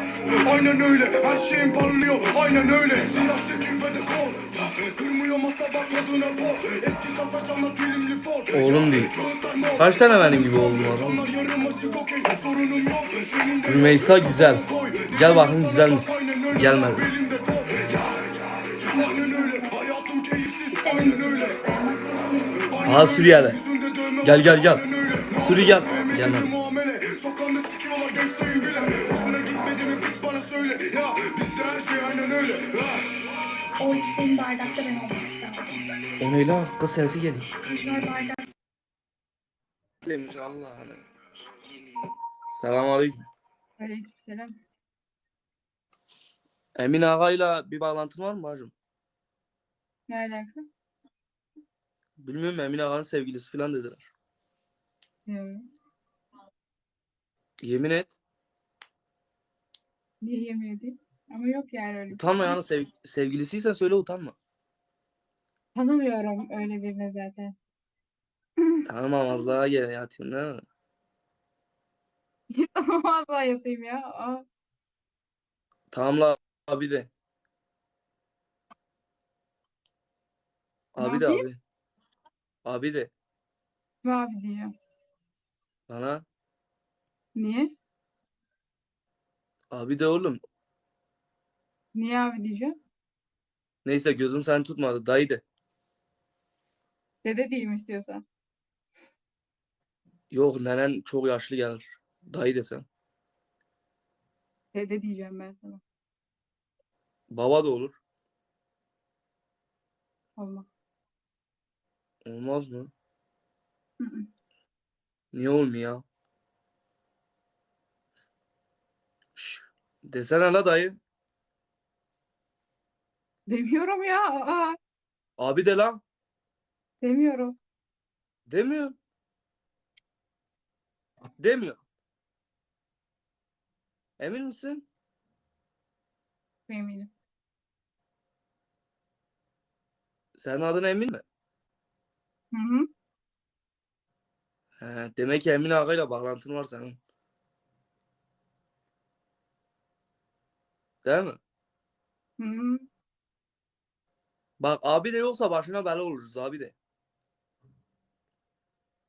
Aynen öyle her şeyim parlıyor. Aynen öyle. Siyah şekil ve Kırmıyor masa bakmadığına bol Eski tasa camlar filmli fol Oğlum değil. Kaç tane benim gibi oldum adam? Rümeysa güzel. Gel bakın güzel misin Gelmedi. Aynen öyle hayatım keyifsiz aynen öyle Aha Suriyeli. Gel gel gel. Suri gel. Gelmedi. muamele Sokağında sikiyorlar gençliğim bile Hoşuna gitmedi mi piç bana söyle Ya bizde her şey aynen öyle ha. O içtiğim bardakta ben olmak istedim. O ne lan? Kız sesi geliyor. Demiş Allah'ını. Selamun aleyküm. Aleykümselam. Emin ağayla bir bağlantın var mı bacım? Ne alaka? Bilmiyorum Emin ağanın sevgilisi falan dediler. Yok. Yemin et. Niye yemin edeyim? Ama yok yani öyle. bir Utanma şey. yani sev sevgilisiysen söyle utanma. Tanımıyorum öyle birini zaten. Tanımamazlığa gel yatıyorsun değil mi? Vallahi yatayım ya. Aa, Tamam la abi de. Abi de abi. Abi de. ne abi diyeceğim. Bana. Niye? Abi de oğlum. Niye abi diyeceğim? Neyse gözüm seni tutmadı. Dayı de. Dede diyeyim istiyorsan. Yok nenen çok yaşlı gelir. Dayı desem. Dede diyeceğim ben sana. Baba da olur. Olmaz. Olmaz mı? Hı hı. Niye olmuyor? Şş, desene la dayı. Demiyorum ya. Aa, Abi de lan. demiyorum. Demiyor. Demiyor. Emin misin? Eminim. Senin adın Emin mi? Hı hı. He, demek ki Emin ağayla bağlantın var senin. Değil mi? Hı hı. Bak abi de yoksa başına bela oluruz abi de.